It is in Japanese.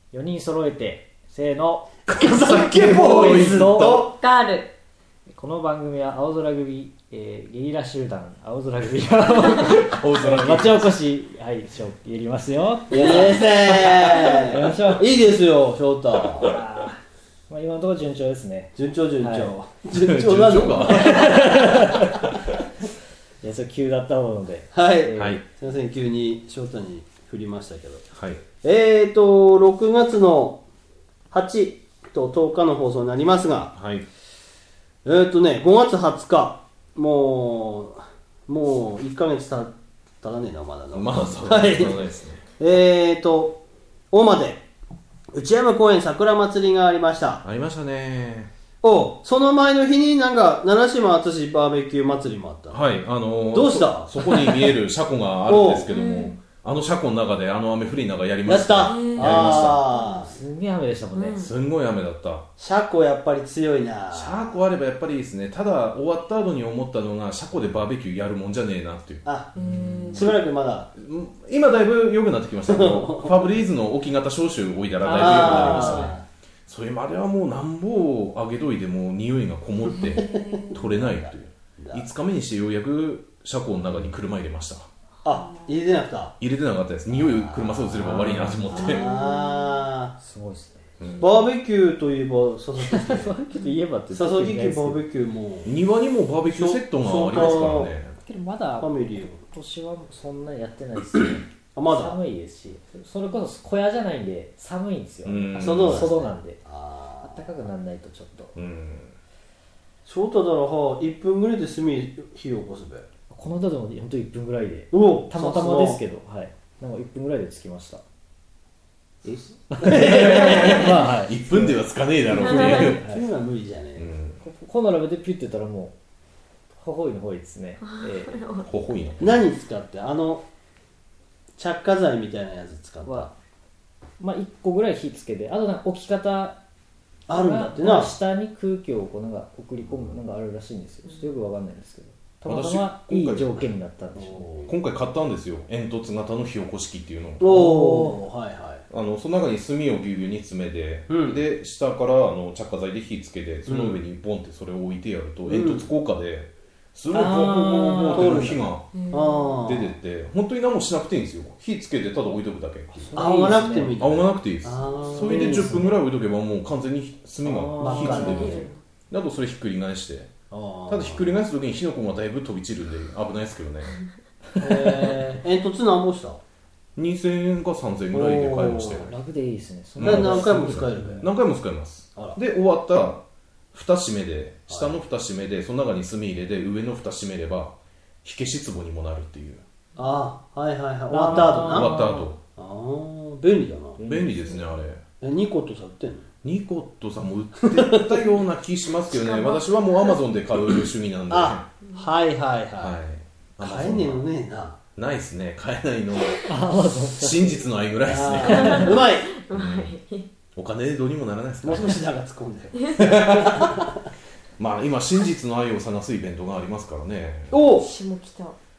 4人揃えてせーの酒ボーイズとガール。この番組は青空組、えーゲリラ集団青空組が大空に。町おこしはいしょやりますよいやですやりましょういいですよ、翔太。あーまあ今のところ順調ですね順調順調。は順調なのか。いやそれ急だったものではい。はい。すいません、急に翔太に振りましたけど。はい。えーと、6月の8と10日の放送になりますが、はい。えーとね、5月20日、もう、もう1ヶ月たたらねえな、まだな。まあ、そうはいそうないですね。えーと、大間で、内山公園桜祭りがありました。ありましたね。おうその前の日になんか、七島敦バーベキュー祭りもあった。はい。あのー、どうしたそそこに見える車庫があるんですけども、あの車庫の中であの雨降りながらやりまやっした、た。うんやりましたああすんげえ雨でしたもんね、うんすんごい雨だった。車庫やっぱり強いな車庫あればやっぱりいいですね。ただ、終わった後に思ったのが、車庫でバーベキューやるもんじゃねえなっていう。あうん。しばらくまだうん今だいぶ良くなってきました けど、ファブリーズの置き型消臭置いたらだいぶ良くなりましたね。あそれまではもうなんぼあげといても匂いがこもって 取れないという5日目にしてようやく車庫の中に車入れましたーあ入れてなくたあ入れてなかったです匂い車そうすれば悪いなと思ってあすごいですねーバーベキューといえば笹木バーベキューといえばって笹木言家ってバもいーないですベキューも庭にもバーベキューセットがありますからねけどけどまだファ今ミリーを年はそんなやってないですよねあまだ寒いですしそれこそ小屋じゃないんで寒いんですよ、うんその外なんであ暖かくならないとちょっとうんー翔太だろは1分ぐらいで炭火を起こすべこの間でも本当1分ぐらいでおたまたまですけどはいなんか1分ぐらいで着きましたどまあはい1分ではつかねえだろうって いうそういうのは無理じゃねうえんここ並べてピュッてやったらもう頬の方ですね、えほほいな何使ってあの着火剤みたいなやつ使っえたはまあ1個ぐらい火つけてあとなんか置き方あるんだってまなあ下に空気をこうなんか送り込むなんかあるらしいんですよちょっとよくわかんないんですけどたまたま私い今い回条件になったんでしょうねおー今回買ったんですよ煙突型の火起こし器っていうのをおーはいはいあのその中に炭をぎゅうぎゅうに詰めて、うんで下からあの着火剤で火つけてその上にボンってそれを置いてやると、ん煙突効果ですごいボンボンボンボンボンって火があ出てって本当に何もしなくていいんですよ火つけてただ置いとくだけあ仰がなくてもいい仰がなくていいですあーそれで10分ぐらい置いとけばもう完全に炭が火あついーてるあとそれひっくり返してあただひっくり返す時に火の粉がだいぶ飛び散るんで危ないですけど ねえー、煙突なんぼした2000円か3000円ぐらいで買いましたよ楽でいいですねそんだなから何回 も使えるべ何回も使いますあらで終わったら蓋閉めで下の蓋閉めでその中に炭入れで上の蓋閉めれば火消し壺にもなるっていうああはいはいはい終わった後あな終あわった後あー便利だな便利ですねあれえ2個とさ売ってんのニコットさんも売ってたような気しますけどね私はもうアマゾンで買う主義なんであははいはいいはアいマゾンは買えねえのねえなないですね買えないの真実の愛ぐらいですねあーうまいお金でどうにもならないですかもうら少し長突っ込んでまあ今真実の愛を探すイベントがありますからねおお私も来た。は